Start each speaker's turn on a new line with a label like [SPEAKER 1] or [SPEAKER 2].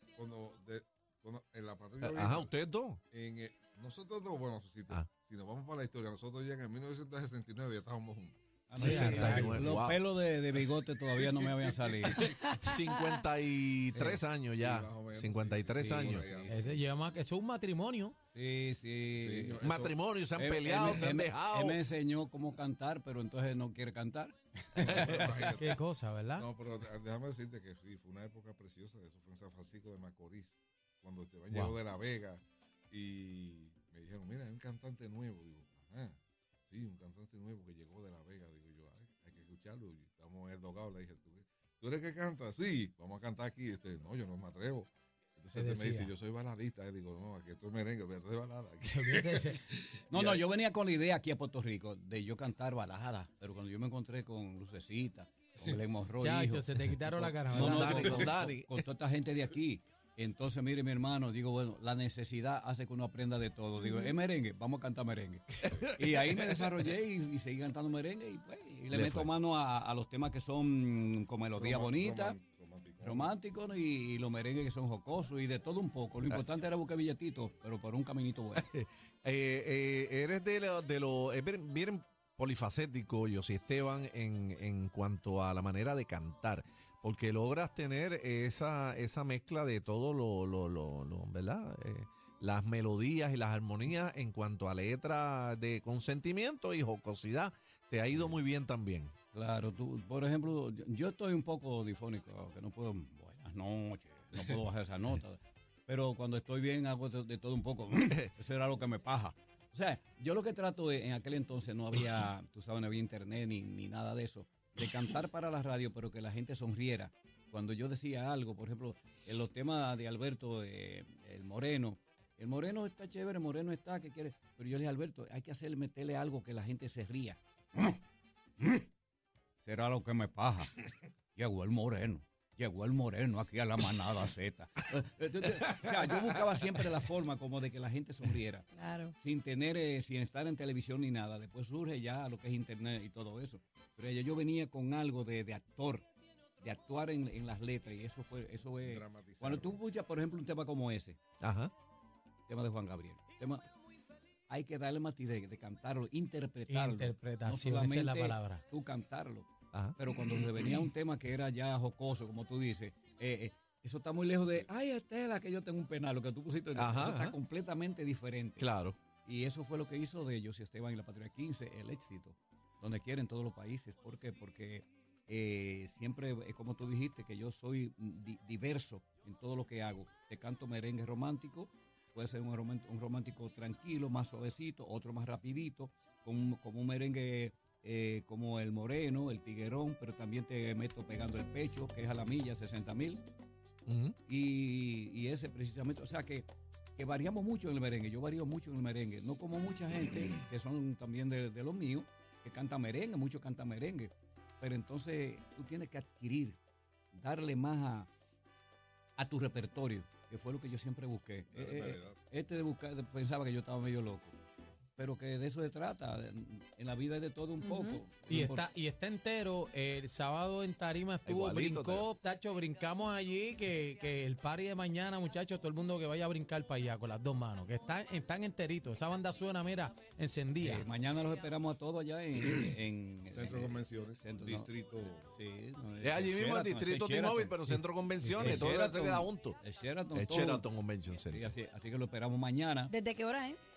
[SPEAKER 1] Cuando, de- cuando en la patrulla
[SPEAKER 2] Ah, Ajá,
[SPEAKER 1] oriental,
[SPEAKER 2] ustedes dos.
[SPEAKER 1] en el- nosotros dos, bueno, si, te-
[SPEAKER 2] Ah.
[SPEAKER 1] si nos vamos para la historia, nosotros ya en el 1969 ya estábamos juntos.
[SPEAKER 3] Ah, mira,
[SPEAKER 2] 69,
[SPEAKER 3] Los
[SPEAKER 2] wow.
[SPEAKER 3] pelos de, de bigote todavía no me habían salido.
[SPEAKER 2] 53 años ya.
[SPEAKER 1] Sí, más o menos, sí,
[SPEAKER 2] 53
[SPEAKER 1] sí,
[SPEAKER 2] años.
[SPEAKER 1] por allá.
[SPEAKER 4] Ese lleva- eso es un matrimonio.
[SPEAKER 3] Sí, sí.
[SPEAKER 1] Sí, yo- eso-
[SPEAKER 2] Matrimonio, se han
[SPEAKER 3] Él-
[SPEAKER 2] peleado,
[SPEAKER 3] él-
[SPEAKER 2] se han
[SPEAKER 3] él-
[SPEAKER 2] dejado.
[SPEAKER 3] Él me enseñó cómo cantar, pero entonces no quiere cantar.
[SPEAKER 1] imagínate.
[SPEAKER 4] Qué cosa, ¿verdad?
[SPEAKER 1] No, pero de- déjame decirte que sí, fue una época preciosa. Eso fue en San Francisco de Macorís, cuando Esteban
[SPEAKER 4] Wow.
[SPEAKER 1] llegó de La Vega y me dijeron, mira, hay un cantante nuevo. Digo, ajá, sí, un cantante nuevo que llegó de La Vega. Digo yo, "Ay, hay que escucharlo. Y estamos en el dogado. Le dije, ¿Tú, tú eres que canta? Sí, vamos a cantar aquí. Este, no, yo no me atrevo. Entonces
[SPEAKER 4] Te
[SPEAKER 1] este me dice,
[SPEAKER 4] decía.
[SPEAKER 1] yo soy baladista. Y digo, no, aquí esto es merengue, pero esto es balada.
[SPEAKER 3] No,
[SPEAKER 1] Y
[SPEAKER 3] no,
[SPEAKER 1] ahí-
[SPEAKER 3] yo venía con la idea aquí a Puerto Rico de yo cantar baladas, pero cuando yo me encontré con Lucecita, con Glen Monroe, hijo,
[SPEAKER 4] Chacho, se te quitaron la cara.
[SPEAKER 3] no, no,
[SPEAKER 4] ¿verdad?
[SPEAKER 2] Dari,
[SPEAKER 3] con, con-
[SPEAKER 2] Dari.
[SPEAKER 3] con toda esta gente de aquí. Entonces, mire, mi hermano, digo, bueno, la necesidad hace que uno aprenda de todo. Digo, es merengue, vamos a cantar merengue. Y ahí me desarrollé y, y seguí cantando merengue y, pues, y le
[SPEAKER 2] Le
[SPEAKER 3] meto
[SPEAKER 2] fue.
[SPEAKER 3] mano a, a los temas que son con melodía
[SPEAKER 1] Roma-
[SPEAKER 3] bonita,
[SPEAKER 1] roman- romántico.
[SPEAKER 3] románticos y, y los merengues que son jocosos y de todo un poco. Lo importante era buscar billetitos, pero por un caminito bueno.
[SPEAKER 2] Eh, eh, eres de los de lo, es bien, bien polifacético, José Esteban, en, en cuanto a la manera de cantar, porque logras tener esa, esa mezcla de todo lo, lo, lo- lo, ¿verdad? Eh, las melodías y las armonías en cuanto a letra de consentimiento y jocosidad, te ha ido muy bien también.
[SPEAKER 3] Claro, tú, por ejemplo, yo- yo estoy un poco difónico, que no puedo, buenas noches, no puedo bajar esa nota, pero cuando estoy bien hago de, de todo un poco, eso era lo que me paja. O sea, yo lo que trato es, en aquel entonces no había, tú sabes, no había internet ni, ni nada de eso, de cantar para la radio, pero que la gente sonriera. Cuando yo decía algo, por ejemplo, en los temas de Alberto, eh, el Moreno, el Moreno está chévere, el Moreno está, que quiere, pero yo le dije, Alberto, hay que hacer, meterle algo que la gente se ría será lo que me paja. Llegó el moreno. Llegó el moreno aquí a la manada Z. Eh, o sea, yo buscaba siempre la forma como de que la gente sonriera,
[SPEAKER 5] Claro.
[SPEAKER 3] sin tener, eh, sin estar en televisión ni nada. Después surge ya lo que es internet y todo eso. Pero ya yo venía con algo de, de actor, de actuar en, en las letras y eso fue, eso es.
[SPEAKER 1] Dramatizar.
[SPEAKER 3] Cuando tú escuchas, por ejemplo, un tema como ese,
[SPEAKER 2] Ajá.
[SPEAKER 3] tema de Juan Gabriel, tema, hay que darle matiz de, de cantarlo, interpretarlo.
[SPEAKER 4] Interpretación,
[SPEAKER 3] No
[SPEAKER 4] esa es la
[SPEAKER 3] solamente
[SPEAKER 4] palabra.
[SPEAKER 3] Tú cantarlo.
[SPEAKER 2] Ajá.
[SPEAKER 3] Pero cuando se venía un tema que era ya jocoso, como tú dices, eh, eh, eso está muy lejos de, ay, Estela, que yo tengo un penal, lo que tú pusiste,
[SPEAKER 2] Ajá,
[SPEAKER 3] eso
[SPEAKER 2] ajá.
[SPEAKER 3] está completamente diferente.
[SPEAKER 2] Claro.
[SPEAKER 3] Y eso fue lo que hizo de José Esteban y la Patria 15 el éxito, donde quieren todos los países. ¿Por qué? Porque eh, siempre, eh, como tú dijiste, que yo soy mm, di- diverso en todo lo que hago. Te canto merengue romántico, puede ser un, roman- un romántico tranquilo, más suavecito, otro más rapidito, como, un- como un merengue eh, como el moreno, el tiguerón, pero también te meto pegando el pecho, que es a la milla, 60 mil
[SPEAKER 2] Ujú.
[SPEAKER 3] y, y ese precisamente, o sea que, que variamos mucho en el merengue, yo varío mucho en el merengue, no como mucha gente que son también de, de los míos, que canta merengue, muchos cantan merengue, pero entonces tú tienes que adquirir, darle más a, a tu repertorio, que fue lo que yo siempre busqué.
[SPEAKER 1] Dale,
[SPEAKER 3] Eh, eh,
[SPEAKER 1] dale, dale.
[SPEAKER 3] este de buscar, de- pensaba que yo estaba medio loco. Pero que de eso se trata, en en la vida es de todo un poco.
[SPEAKER 4] Y
[SPEAKER 3] Lo
[SPEAKER 4] está, y está entero. El sábado en Tarima estuvo,
[SPEAKER 2] Igualito,
[SPEAKER 4] brincó, Tacho, brincamos allí. Que, que el party de mañana, muchachos, todo el mundo que vaya a brincar para allá con las dos manos. Que están, están enteritos. Esa banda suena, mira, encendida.
[SPEAKER 3] Eh, mañana los esperamos a todos allá en, en-
[SPEAKER 1] Centro de
[SPEAKER 3] en-
[SPEAKER 1] Convenciones,
[SPEAKER 3] Centro, no.
[SPEAKER 1] distrito.
[SPEAKER 3] Sí, no,
[SPEAKER 2] Es allí mismo el
[SPEAKER 3] Sheraton,
[SPEAKER 2] distrito
[SPEAKER 3] es Sheraton.
[SPEAKER 2] T-Mobile, pero centro de convenciones,
[SPEAKER 3] Es
[SPEAKER 2] todo eso se
[SPEAKER 3] Sheraton,
[SPEAKER 2] queda junto.
[SPEAKER 3] es Sheraton,
[SPEAKER 2] El
[SPEAKER 3] todo.
[SPEAKER 2] Sheraton Convention
[SPEAKER 3] Sí,
[SPEAKER 2] Center.
[SPEAKER 3] así, así que lo esperamos mañana.
[SPEAKER 5] ¿Desde qué hora es?